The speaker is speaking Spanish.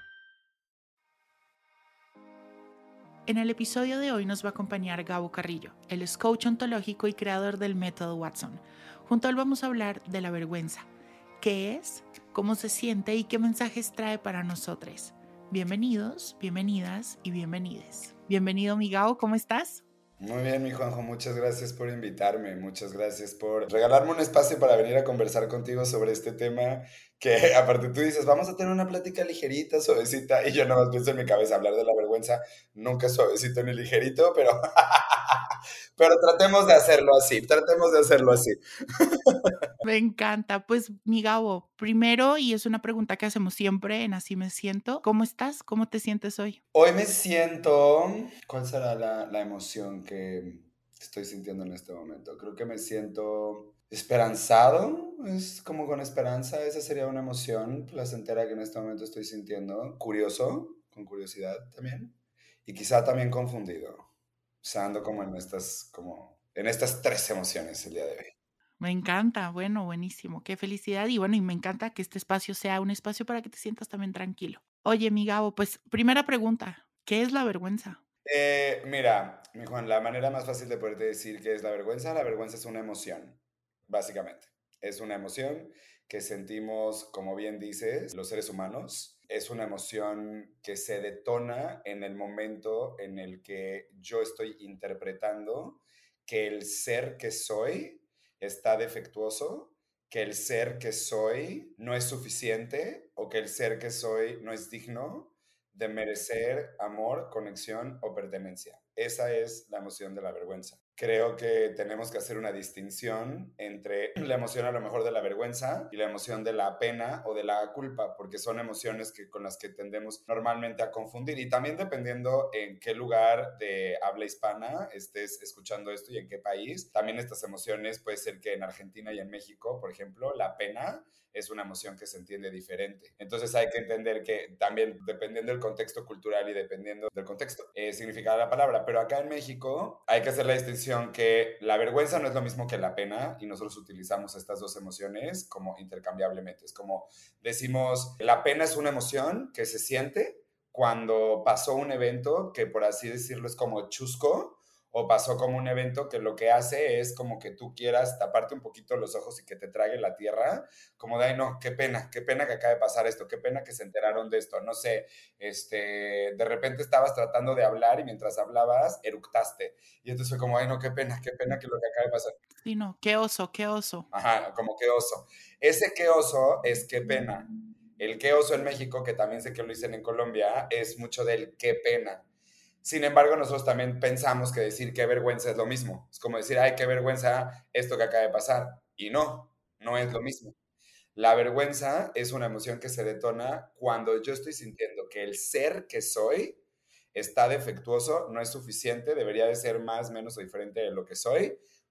En el episodio de hoy nos va a acompañar Gabo Carrillo. Él es coach ontológico y creador del método Watson. Junto a él vamos a hablar de la vergüenza. ¿Qué es? Cómo se siente y qué mensajes trae para nosotros. Bienvenidos, bienvenidas y bienvenides. Bienvenido, Migao, ¿cómo estás? Muy bien, mi Juanjo, muchas gracias por invitarme, muchas gracias por regalarme un espacio para venir a conversar contigo sobre este tema que aparte tú dices, vamos a tener una plática ligerita, suavecita, y yo no más pienso en mi cabeza hablar de la vergüenza, nunca suavecito ni ligerito, pero, pero tratemos de hacerlo así, tratemos de hacerlo así. Me encanta. Pues, mi Gabo, primero, y es una pregunta que hacemos siempre en Así me siento, ¿cómo estás? ¿Cómo te sientes hoy? Hoy me siento, ¿cuál será la, la emoción que estoy sintiendo en este momento? Creo que me siento Esperanzado, es como con esperanza, esa sería una emoción placentera que en este momento estoy sintiendo. Curioso, con curiosidad también. Y quizá también confundido. O sea, ando como en estas, como en estas tres emociones el día de hoy. Me encanta, bueno, buenísimo, qué felicidad y bueno, y me encanta que este espacio sea un espacio para que te sientas también tranquilo. Oye, mi Gabo, pues primera pregunta, ¿qué es la vergüenza? Eh, mira, mi Juan, la manera más fácil de poderte decir qué es la vergüenza, la vergüenza es una emoción básicamente. Es una emoción que sentimos, como bien dices, los seres humanos. Es una emoción que se detona en el momento en el que yo estoy interpretando que el ser que soy está defectuoso, que el ser que soy no es suficiente o que el ser que soy no es digno de merecer amor, conexión o pertenencia. Esa es la emoción de la vergüenza creo que tenemos que hacer una distinción entre la emoción a lo mejor de la vergüenza y la emoción de la pena o de la culpa, porque son emociones que, con las que tendemos normalmente a confundir. Y también dependiendo en qué lugar de habla hispana estés escuchando esto y en qué país, también estas emociones puede ser que en Argentina y en México, por ejemplo, la pena es una emoción que se entiende diferente. Entonces hay que entender que también dependiendo del contexto cultural y dependiendo del contexto, eh, la palabra. Pero acá en México hay que hacer la distinción que la vergüenza no es lo mismo que la pena y nosotros utilizamos estas dos emociones como intercambiablemente. Es como decimos, la pena es una emoción que se siente cuando pasó un evento que por así decirlo es como chusco o pasó como un evento que lo que hace es como que tú quieras taparte un poquito los ojos y que te trague la tierra, como de, ay, no, qué pena, qué pena que acabe de pasar esto, qué pena que se enteraron de esto, no sé, este, de repente estabas tratando de hablar y mientras hablabas, eructaste. Y entonces fue como, ay, no, qué pena, qué pena que lo que acaba de pasar. Sí, no, qué oso, qué oso. Ajá, como qué oso. Ese qué oso es qué pena. El qué oso en México, que también sé que lo dicen en Colombia, es mucho del qué pena. Sin embargo, nosotros también pensamos que decir qué vergüenza es lo mismo. Es como decir, ay, qué vergüenza esto que acaba de pasar. Y no, no es lo mismo. La vergüenza es una emoción que se detona cuando yo estoy sintiendo que el ser que soy está defectuoso, no es suficiente, debería de ser más, menos o diferente de lo que soy